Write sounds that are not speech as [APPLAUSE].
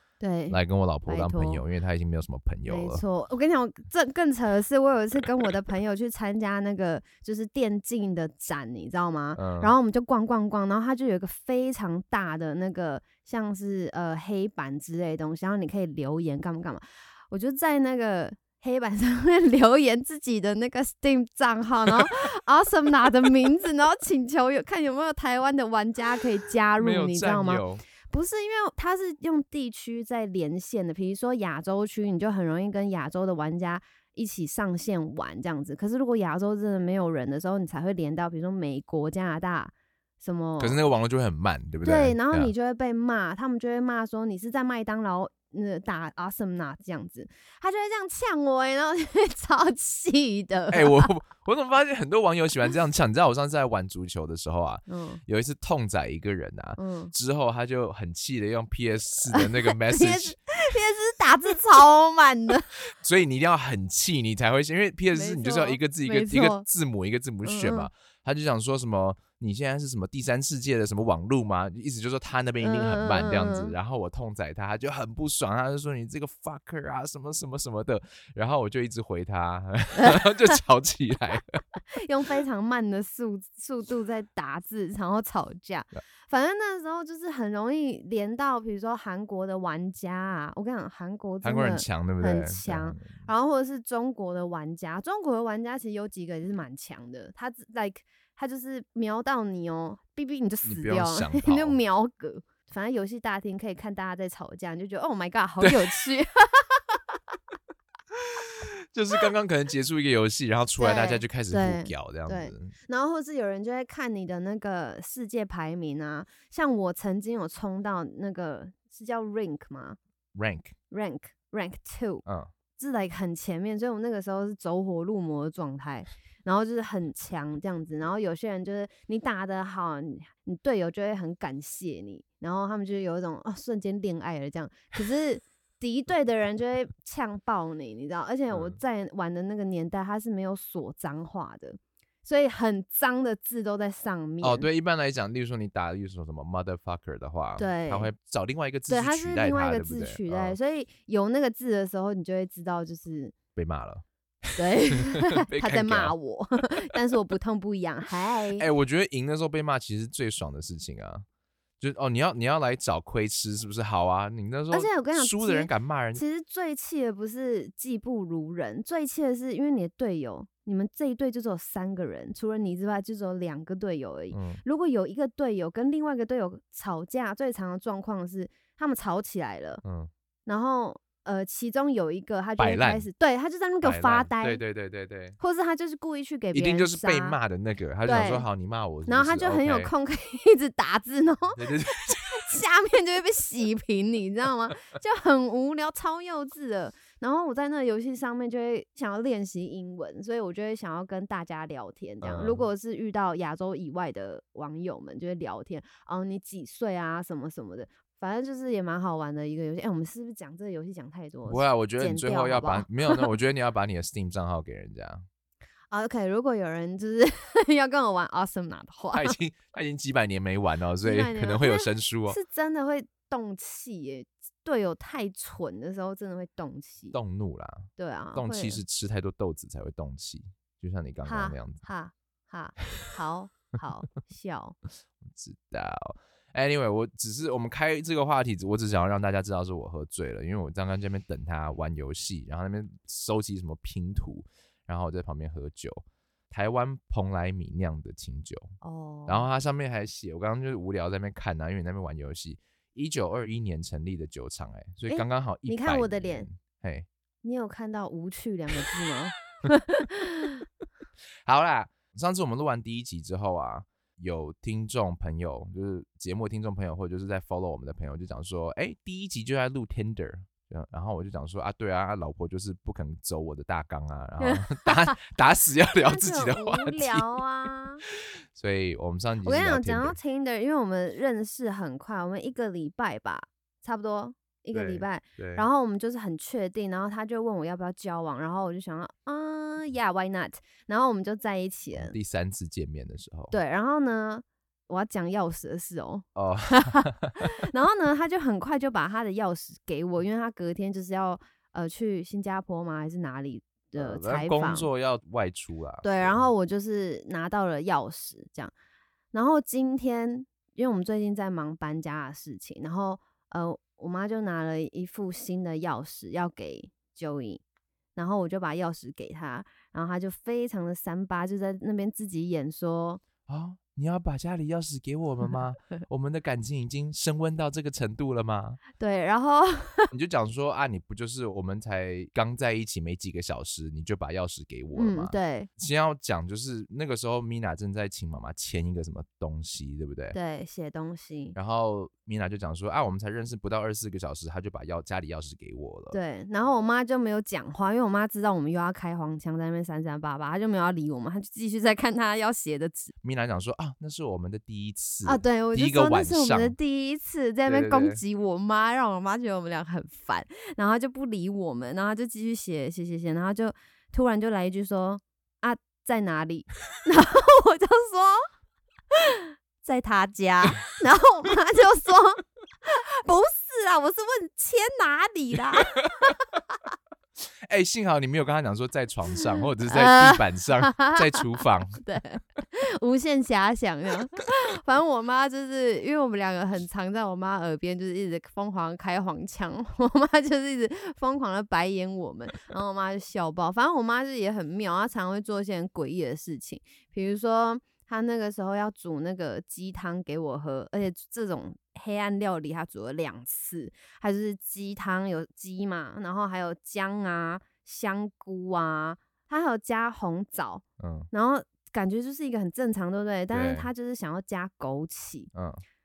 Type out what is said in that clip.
对，来跟我老婆拜当朋托友，因为她已经没有什么朋友没 [LAUGHS] 了。错，我跟你讲，这更扯的是，我有一次跟我的朋友去参加那个就是电竞的展，你知道吗？嗯然后我们就逛逛逛，然后它就有一个非常大的那个像是呃黑板之类的东西，然后你可以留言干嘛干嘛。我就在那个黑板 [LAUGHS] 上面留言自己的那个 Steam 账号， [LAUGHS] 然后 Awesome 拿的名字，然后请求有看有没有台湾的玩家可以加入没，有你知战道吗？友，不是，因为它是用地区在连线的，比如说亚洲区，你就很容易跟亚洲的玩家一起上线玩这样子。可是如果亚洲真的没有人的时候，你才会连到，比如说美国、加拿大什么。可是那个网络就会很慢，对不对，然对后啊你就会被骂，他们就会骂说你是在麦当劳。呃，打 awesome 呐这样子，他就会这样呛我哎、然后就会 [LAUGHS] 超气的。哎、我我怎么发现很多网友喜欢这样呛？你知道我上次在玩足球的时候啊，嗯有一次痛宰一个人啊， [LAUGHS] 嗯，之后他就很气的用 PS 四 [LAUGHS] 的那个 message，也是打字超慢的，所以你一定要很气你才会信，因为 PS 四没你就是要错一个字一个没一个错字母一个字母选嘛。嗯他就想说什么你现在是什么第三世界的什么网路吗？意思就是说他那边一定很慢这样嗯子。嗯嗯嗯然后我痛宰他，他就很不爽，他就说你这个 fucker 啊什么什么什么的。然后我就一直回他， [LAUGHS] 然后就吵起来 [LAUGHS] 了。用非常慢的速速度在打字，然后吵架。反正那时候就是很容易连到，比如说韩国的玩家啊，我跟你讲，韩国真韩国人的，强对不对？啊很强然后或者是中国的玩家，中国的玩家其实有几个也是蛮强的，他只 like 他就是瞄到你哦，哔哔你就你死不用掉了 [LAUGHS] 想，你就跑秒嗝。反正游戏大厅可以看大家在吵架，你就觉得 Oh my god，好有趣。就是刚刚可能结束一个游戏，然后出来大家对就开始对互屌这样对子。然后或是有人就会看你的那个世界排名啊，像我曾经有冲到那个是叫 rank 吗 Rank， ？rank rank two 嗯，是 like 很前面，所以我那个时候是走火入魔的状态，然后就是很强这样子。然后有些人就是你打得好，你你队友就会很感谢你，然后他们就有一种哦瞬间恋爱了这样。可是敌对的人就会呛爆你，你知道？而且我嗯在玩的那个年代，它是没有锁脏话的。所以很脏的字都在上面。哦，对，一般来讲，例如说你打，例如说什么 motherfucker 的话，对他会找另外一个字对，去它取是代另外它，一对个不字对？取代，嗯所以有那个字的时候，你就会知道，就是被骂了。 [LAUGHS] 对被他干在骂掉我， [LAUGHS] 但是我不痛不痒，嗨，哎、我觉得赢的时候被骂其实是最爽的事情啊。就哦，你要你要来找亏吃是不是？好啊，你那时候而且我跟你讲输其的实人敢骂人，其实最气的不是技不如人，最气的是因为你的队友，你们这一队就只有三个人，除了你之外就只有两个队友而已。嗯，如果有一个队友跟另外一个队友吵架，最常的状况是他们吵起来了，嗯然后呃，其中有一个他就摆会烂开始，对他就在那摆个烂发呆，对对对对对，或是他就是故意去给一别人定就是被杀，骂的那个，他就想说对好，你骂我是不是，然后他就很有 OK 空可以一 [LAUGHS] 直打字，然后对对对，下面就会被洗屏，你知道吗？ [LAUGHS] 就很无聊，超幼稚的。然后我在那个游戏上面就会想要练习英文，所以我就会想要跟大家聊天。这样，如嗯果是遇到亚洲以外的网友们，就会聊天。哦，你几岁啊？什么什么的，反正就是也蛮好玩的一个游戏。哎、我们是不是讲这个游戏讲太多了？不会啊，我觉得你剪最掉后好要不把好没有呢，我觉得你要把你的 Steam 账号给人家，啊 OK，如果有人就是 [LAUGHS] 要跟我玩 Awesome 拿的话，他已经他已经几百年没玩 [LAUGHS] 了，所几以百年可能了会有因为生疏哦，是真的会动气耶、队友太蠢的时候，真的会动气。动怒啦，对啊，动会气是吃太多豆子才会动气，就像你刚刚哈那样子，哈哈，好 [LAUGHS] 好笑。知道。Anyway，我只是我们开这个话题，我只想要让大家知道是我喝醉了，因为我刚刚这边等他玩游戏，然后那边收集什么拼图，然后我在旁边喝酒，台湾蓬莱米酿的清酒，哦，然后它上面还写，我刚刚就是无聊在那边看啊，因为你在那边玩游戏。一九二一年成立的酒厂，哎，所以诶刚刚好一你看我的脸，嘿，你有看到“无趣”两个字 [LAUGHS] 吗？好啦，上次我们录完第一集之后啊，有听众朋友，就是节目的听众朋友，或者就是在 follow 我们的朋友，就讲说，哎、第一集就在录 Tinder。然然后我就讲说啊，对啊，啊老婆就是不肯走我的大纲啊，然 [LAUGHS] 后打打死要聊那自就己的很话无题，聊 [LAUGHS] 啊！所以我们上集我跟是你聊讲，讲到 Tinder Tinder，因为我们认识很快，我们一个礼拜吧，差不多一个对礼拜。对，然后我们就是很确定，然后他就问我要不要交往，然后我就想要，啊、y e a h w h y not？然后我们就在一起了。第三次见面的时候，对，然后呢，我要讲钥匙的事哦、哦， [LAUGHS] 然后呢，他就很快就把他的钥匙给我，因为他隔天就是要呃去新加坡吗？还是哪里的呃反采正访工？作要外出啦，对，然后我就是拿到了钥匙，这样。然后今天，因为我们最近在忙搬家的事情，然后呃，我妈就拿了一副新的钥匙要给 Joey，然后我就把钥匙给他，然后他就非常的三八，就在那边自己演说，啊、你要把家里钥匙给我 [LAUGHS] 们吗？我们的感情已经升温到这个程度了吗？对，然后你就讲说啊，你不就是我们才刚在一起没几个小时，你就把钥匙给我了嗯吗，？对先要讲就是那个时候，Mina 正在请妈妈签一个什么东西，对不对？对，写东西，然后 Mina 就讲说啊，我们才认识不到二十四个小时，他就把钥家里钥匙给我了。对，然后我妈就没有讲话，因为我妈知道我们又要开黄腔，在那边三三八八，她就没有要理我们，她就继续在看她要写的纸 Mina 讲说啊，那是我们的第一次啊。对，我第就一个说那晚是我们的上第一次在那边对对攻对击我妈，让我妈觉得我们俩很烦，然后她就不理我们，然后她就继续写写写写，然后就突然就来一句说啊在哪里？ [LAUGHS] 然后我就说在她家， [LAUGHS] 然后我妈就说 [LAUGHS] 不是啊，我是问签哪里啦。哎、幸好你没有跟他讲说在床上，或者是在啊地板上， [LAUGHS] 在厨房。对， [LAUGHS] 无限遐想这样。反正我妈就是因为我们两个很常在我妈耳边，就是一直疯狂开黄腔， [LAUGHS] 我妈就是一直疯狂的白眼我们，然后我妈就笑爆。反正我妈就是也很妙，她常会做一些很诡异的事情，比如说她那个时候要煮那个鸡汤给我喝，而且这种。黑暗料理，她煮了两次，她就是鸡汤有鸡嘛，然后还有姜啊、香菇啊，她还有加红枣，嗯然后感觉就是一个很正常，对不对？但对是他就是想要加枸杞，嗯，